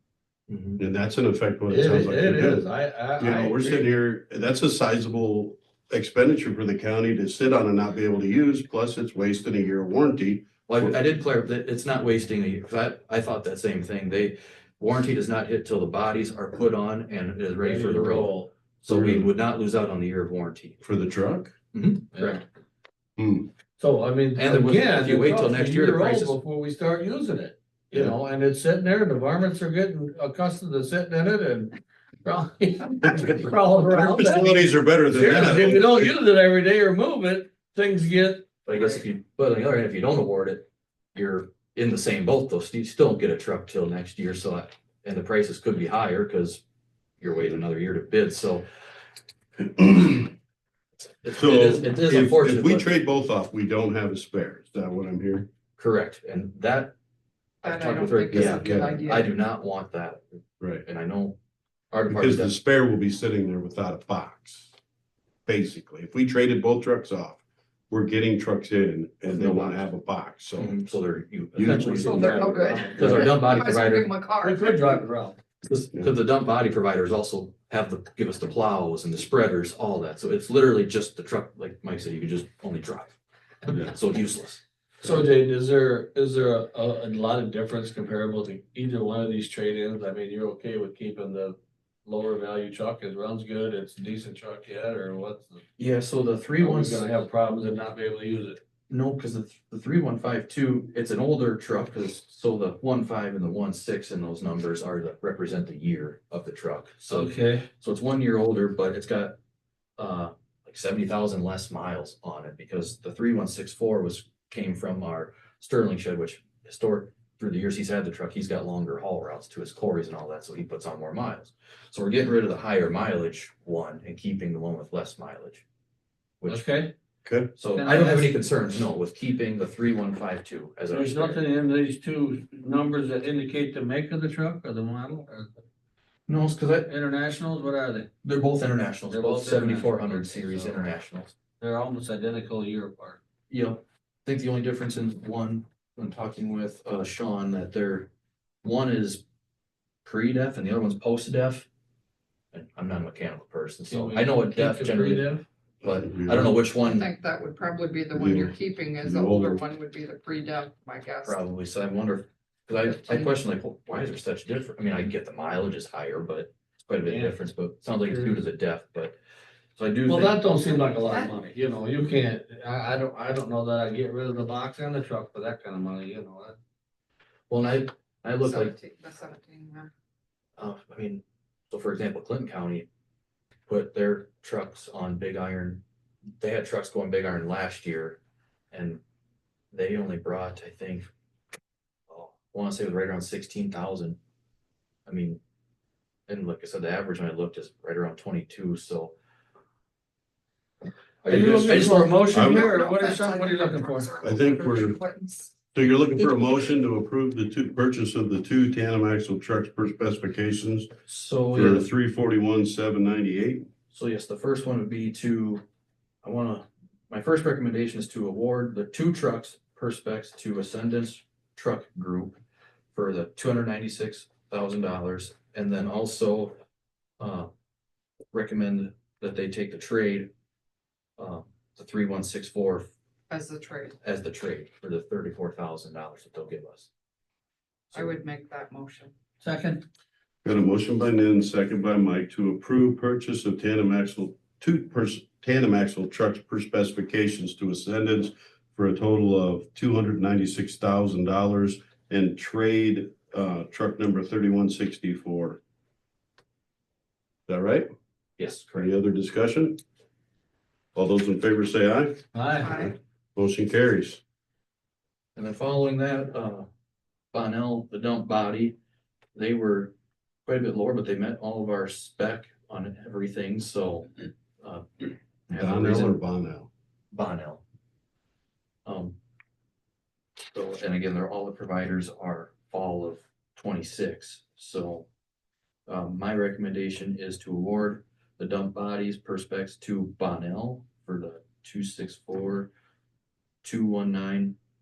Mhm. And that's in effect what It it sounds is, like. it they're doing. is, I, I. You I know, we're agree. sitting here, that's a sizable expenditure for the county to sit on and not be able to use, plus it's wasting a year of warranty. Well, I I did clarify that it's not wasting a year, 'cause I, I thought that same thing. They, warranty does not hit till the bodies are put on and it is ready for the road. So we would not lose out on the year of warranty. For the truck? Correct. Hmm, So I mean, And there was- again, if you wait till it's next a year, the old prices- Before we start using it, you Yeah. know, and it's sitting there and the varmints are getting accustomed to sitting in it and probably crawling Our around. Facilities are better than Seriously, If you that. don't use it every day or move it, things get, But I guess if you, but on the other hand, if you don't award it, you're in the same boat though. You still don't get a truck till next year, so I- and the prices could be higher because you're waiting another year to bid, so it's- So it is, it if, is if unfortunate, we but- trade both off, we don't have a spare. Is that what I'm hearing? correct, and that. I've That talked I don't with Rick, think is yeah, a good yeah. idea. I do not want that, Right. and I know our department Because the does, spare will be sitting there without a box. Basically, if we traded both trucks off, we're getting trucks in and they No want to box. have a box, so. Mhm, so there you You- essentially. So they're no good. Because our dump body Otherwise, I'll give provider, them a we car. could drive it around. because the dump body providers also have the, give us the plows and the spreaders, all that, so it's literally just the truck, like Mike said, you can just only drive. Yeah. So useless. So Jane, is there, is there a, a lot of difference comparable to either one of these trade-ins? I mean, you're okay with keeping the lower value truck? It runs good, it's a decent truck yet, or what's? the- Yeah, so the three Are we gonna have problems and not be able to use it? No, because the, the three one five two, it's an older truck, because so the one five and the one six and those numbers are the, represent the year of the truck. So, Okay. so it's one year older, but it's got, uh, like seventy thousand less miles on it, because the three one six four was, came from our Sterling shed, which historic, through the years he's had the truck, he's got longer haul routes to his quarries and all that, so he puts on more miles. So we're getting rid of the higher mileage one and keeping the one with less mileage. Which Okay, Good. so Then I don't have that's- any concerns, no, with keeping the three one five two as our there's standard. nothing in these two numbers that indicate the make of the truck or the model or No, it's cause I, internationals, what are they? they're both internationals, They're both both international. seventy four hundred series So- internationals. They're almost identical a year apart. Yep. I think the only difference in one, when talking with uh Sean, that they're, one is pre-def and the other one's post-def. And I'm not a mechanical person, so I know what def generally, but I don't know which I one think that would probably be the one you're keeping as the The older- older one would be the pre-dump, my guess. probably, so I wonder. Cause I, I question like, well, why is there such difference? I mean, I get the mileage is higher, but it's quite a bit Yeah. difference, but it sounds like it's due to the def, but. So I do Well, think. that don't seem like a lot of money, you know, you can't, I, I don't, I don't know that I'd get rid of the box and the truck for that kind of money, you know. that- Well, and I, I look like, Seventeen, the seventeen, yeah. uh, I mean, so for example, Clinton County put their trucks on Big Iron. They had trucks going Big Iron last year and they only brought, I think, oh, I want to say it was right around sixteen thousand. I mean, and like I said, the average when I looked is right around twenty-two, so. Are you I looking just- for a motion I'm- here, or what is, some- what are you looking for? I think we're- So you're looking for a motion to approve the two, purchase of the two tandem axle trucks per specifications So. for three forty-one, seven ninety-eight? So yes, the first one would be to, I wanna, my first recommendation is to award the two trucks per specs to Ascendance Truck Group for the two hundred ninety-six thousand dollars, and then also uh, recommend that they take the trade uh, the three one six four As the trade, as the trade for the thirty-four thousand dollars that they'll give us. I would make that motion. Second, Got a motion by Nan, second by Mike to approve purchase of tandem axle, two pers- tandem axle trucks per specifications to Ascendants for a total of two hundred ninety-six thousand dollars and trade, uh, truck number thirty-one sixty-four. Is that right? Yes, Any correct. other discussion? All those in favor say aye. aye, Aye. Motion carries. And then following that, uh, Bonnell, the dump body, they were quite a bit lower, but they met all of our spec on everything, so. uh, have no Donnell or reason- Bonnell? Bonnell. Um. So, and again, they're, all the providers are fall of twenty-six, so. Um, my recommendation is to award the dump bodies per specs to Bonnell for the two six four, two one nine,